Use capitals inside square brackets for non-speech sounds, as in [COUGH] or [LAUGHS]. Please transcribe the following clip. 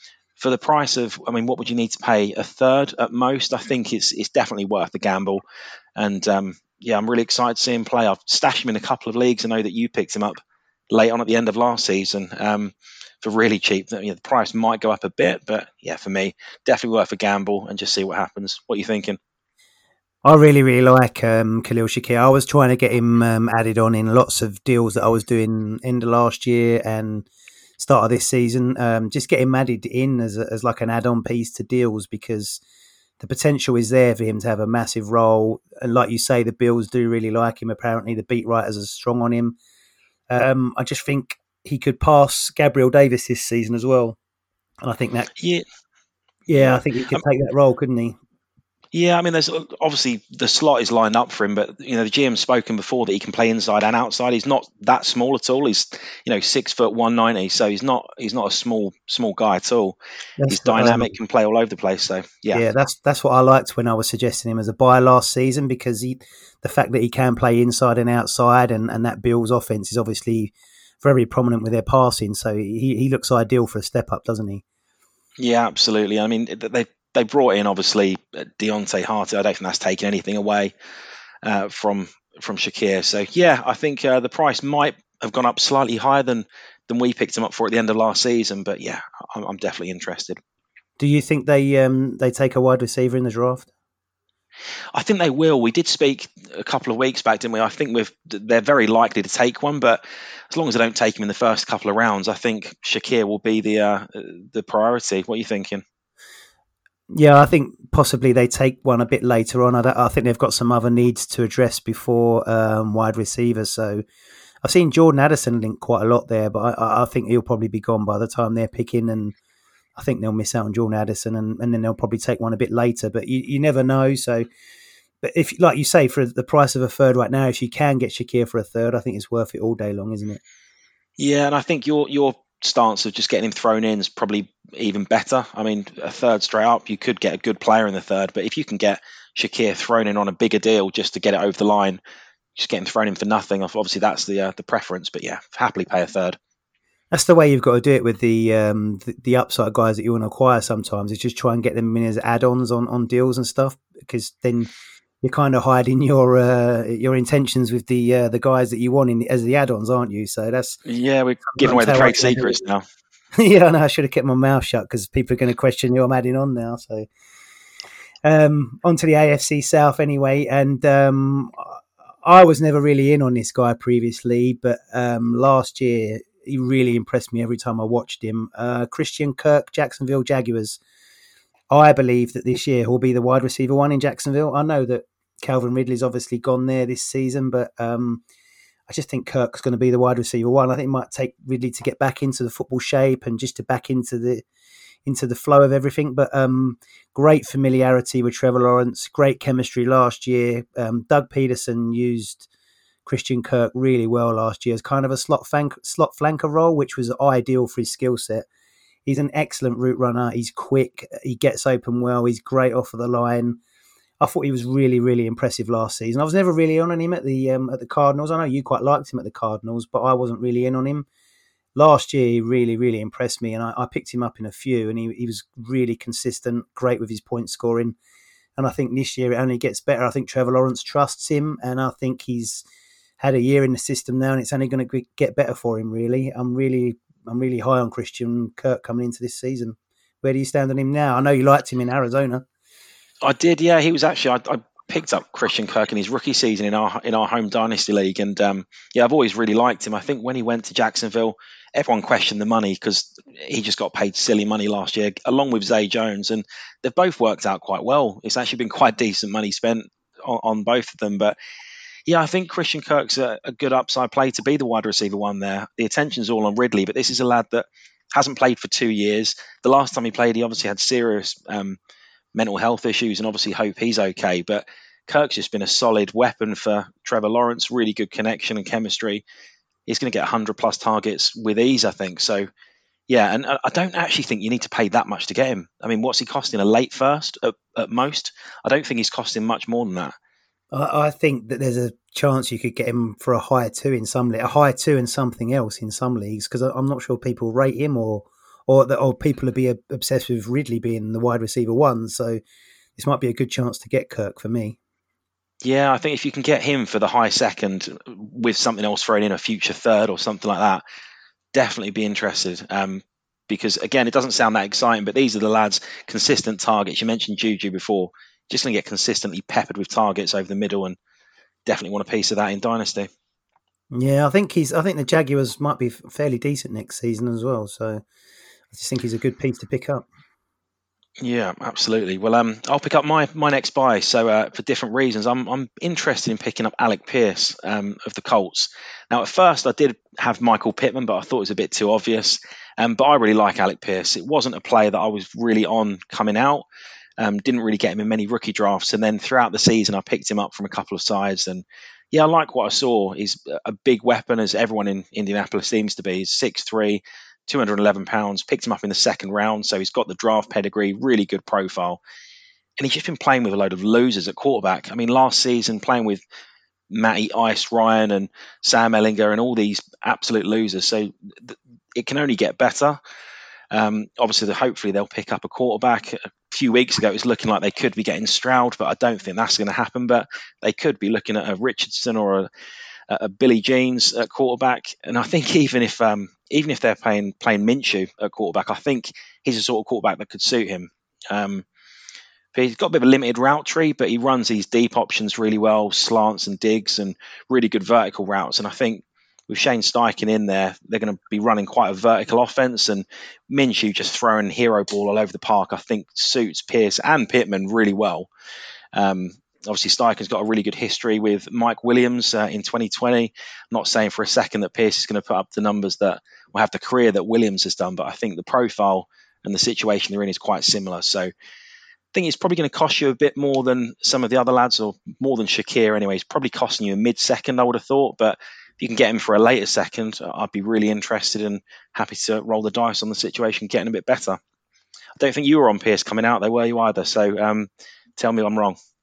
for the price of, I mean, what would you need to pay? A third at most. I think it's it's definitely worth the gamble. And um, yeah, I'm really excited to see him play. I've stashed him in a couple of leagues. I know that you picked him up late on at the end of last season. Um, for really cheap. You know, the price might go up a bit, but yeah, for me, definitely worth a gamble and just see what happens. What are you thinking? I really, really like um, Khalil Shakir. I was trying to get him um, added on in lots of deals that I was doing in the last year and start of this season. Um, just get him added in as, a, as like an add-on piece to deals because the potential is there for him to have a massive role. And like you say, the Bills do really like him. Apparently, the beat writers are strong on him. Um, I just think he could pass Gabriel Davis this season as well. And I think that yeah, yeah, I think he could um, take that role, couldn't he? Yeah, I mean, there's obviously the slot is lined up for him, but you know the GM's spoken before that he can play inside and outside. He's not that small at all. He's you know six foot one ninety, so he's not he's not a small small guy at all. That's he's um, dynamic, can play all over the place. So yeah, yeah, that's that's what I liked when I was suggesting him as a buy last season because he the fact that he can play inside and outside, and and that Bills offense is obviously very prominent with their passing. So he, he looks ideal for a step up, doesn't he? Yeah, absolutely. I mean, they they brought in obviously uh, Deonte Harty. I don't think that's taken anything away uh, from from Shakir. So yeah, I think uh, the price might have gone up slightly higher than than we picked him up for at the end of last season. But yeah, I'm, I'm definitely interested. Do you think they um, they take a wide receiver in the draft? I think they will. We did speak a couple of weeks back, didn't we? I think we've, they're very likely to take one, but as long as they don't take him in the first couple of rounds, I think Shakir will be the uh, the priority. What are you thinking? Yeah, I think possibly they take one a bit later on. I, I think they've got some other needs to address before um, wide receivers. So I've seen Jordan Addison link quite a lot there, but I, I, think he'll probably be gone by the time they're picking and I think they'll miss out on Jordan Addison, and, and then they'll probably take one a bit later. But you, you never know. So, but if, like you say, for the price of a third right now, if you can get Shakir for a third, I think it's worth it all day long, isn't it? Yeah, and I think your your stance of just getting him thrown in is probably even better. I mean, a third straight up, you could get a good player in the third, but if you can get Shakir thrown in on a bigger deal just to get it over the line, just getting thrown in for nothing, obviously that's the uh, the preference. But yeah, happily pay a third. That's the way you've got to do it with the, um, the, the upside guys that you want to acquire. Sometimes is just try and get them in as add-ons on, on deals and stuff, because then you're kind of hiding your uh, your intentions with the uh, the guys that you want in as the add-ons, aren't you? So that's yeah, we're giving away the trade secrets now. [LAUGHS] yeah, no, I should have kept my mouth shut because people are going to question who I'm adding on now. So um, on to the AFC South anyway, and um, I was never really in on this guy previously, but um, last year he really impressed me every time I watched him. Uh, Christian Kirk, Jacksonville Jaguars. I believe that this year he'll be the wide receiver one in Jacksonville. I know that Calvin Ridley's obviously gone there this season, but um, I just think Kirk's going to be the wide receiver one. I think it might take Ridley to get back into the football shape and just to back into the into the flow of everything. But um, great familiarity with Trevor Lawrence, great chemistry last year. Um, Doug Pederson used Christian Kirk really well last year as kind of a slot flank, slot flanker role, which was ideal for his skill set. He's an excellent route runner. He's quick. He gets open well. He's great off of the line. I thought he was really, really impressive last season. I was never really on him at the um, at the Cardinals. I know you quite liked him at the Cardinals, but I wasn't really in on him last year he really, really impressed me, and I, I, picked him up in a few, and he, he was really consistent, great with his point scoring. And I think this year it only gets better. I think Trevor Lawrence trusts him, and I think he's had a year in the system now, and it's only going to get better for him. Really, I'm really, I'm really high on Christian Kirk coming into this season. Where do you stand on him now? I know you liked him in Arizona. I did, yeah. He was actually I, I picked up Christian Kirk in his rookie season in our in our home dynasty league, and um, yeah, I've always really liked him. I think when he went to Jacksonville, everyone questioned the money because he just got paid silly money last year, along with Zay Jones, and they've both worked out quite well. It's actually been quite decent money spent on, on both of them, but. Yeah, I think Christian Kirk's a, a good upside play to be the wide receiver one there. The attention's all on Ridley, but this is a lad that hasn't played for two years. The last time he played, he obviously had serious um, mental health issues and obviously hope he's okay. But Kirk's just been a solid weapon for Trevor Lawrence, really good connection and chemistry. He's going to get 100 plus targets with ease, I think. So, yeah, and I don't actually think you need to pay that much to get him. I mean, what's he costing? A late first at, at most? I don't think he's costing much more than that. I, think that there's a chance you could get him for a higher two in some a higher two and something else in some leagues because I'm not sure people rate him or or that or people will be obsessed with Ridley being the wide receiver one. So this might be a good chance to get Kirk for me. Yeah, I think if you can get him for the high second with something else thrown in a future third or something like that, definitely be interested. Um, because again, it doesn't sound that exciting, but these are the lads' consistent targets. You mentioned Juju before, just going to get consistently peppered with targets over the middle, and definitely want a piece of that in Dynasty. Yeah, I think he's. I think the Jaguars might be fairly decent next season as well. So I just think he's a good piece to pick up. Yeah, absolutely. Well, um, I'll pick up my my next buy. So uh, for different reasons, I'm I'm interested in picking up Alec Pierce um, of the Colts. Now, at first, I did have Michael Pittman, but I thought it was a bit too obvious. Um, but I really like Alec Pierce. It wasn't a player that I was really on coming out. Um, didn't really get him in many rookie drafts, and then throughout the season, I picked him up from a couple of sides. And yeah, I like what I saw. He's a big weapon, as everyone in Indianapolis seems to be. He's six three 211 pounds. Picked him up in the second round, so he's got the draft pedigree, really good profile, and he's just been playing with a load of losers at quarterback. I mean, last season playing with Matty Ice Ryan and Sam Ehlinger, and all these absolute losers. So th- it can only get better. Um, obviously, the, hopefully they'll pick up a quarterback. A few weeks ago, it was looking like they could be getting Stroud, but I don't think that's going to happen. But they could be looking at a Richardson or a uh, Billy Jeans at quarterback, and I think even if um, even if they're playing playing Minshew at quarterback, I think he's a sort of quarterback that could suit him. Um, he's got a bit of a limited route tree, but he runs these deep options really well, slants and digs, and really good vertical routes. And I think with Shane Steichen in there, they're going to be running quite a vertical offense. And Minshew just throwing hero ball all over the park, I think suits Pierce and Pittman really well. Um, obviously Steichen's got a really good history with Mike Williams uh, in 2020. I'm not saying for a second that Pierce is going to put up the numbers that will have the career that Williams has done, but I think the profile and the situation they're in is quite similar. So I think it's probably going to cost you a bit more than some of the other lads, or more than Shakir anyway. It's probably costing you a mid second, I would have thought, but if you can get him for a later second, I'd be really interested and happy to roll the dice on the situation getting a bit better. I don't think you were on Pierce coming out there, were you either? So um, tell me I'm wrong.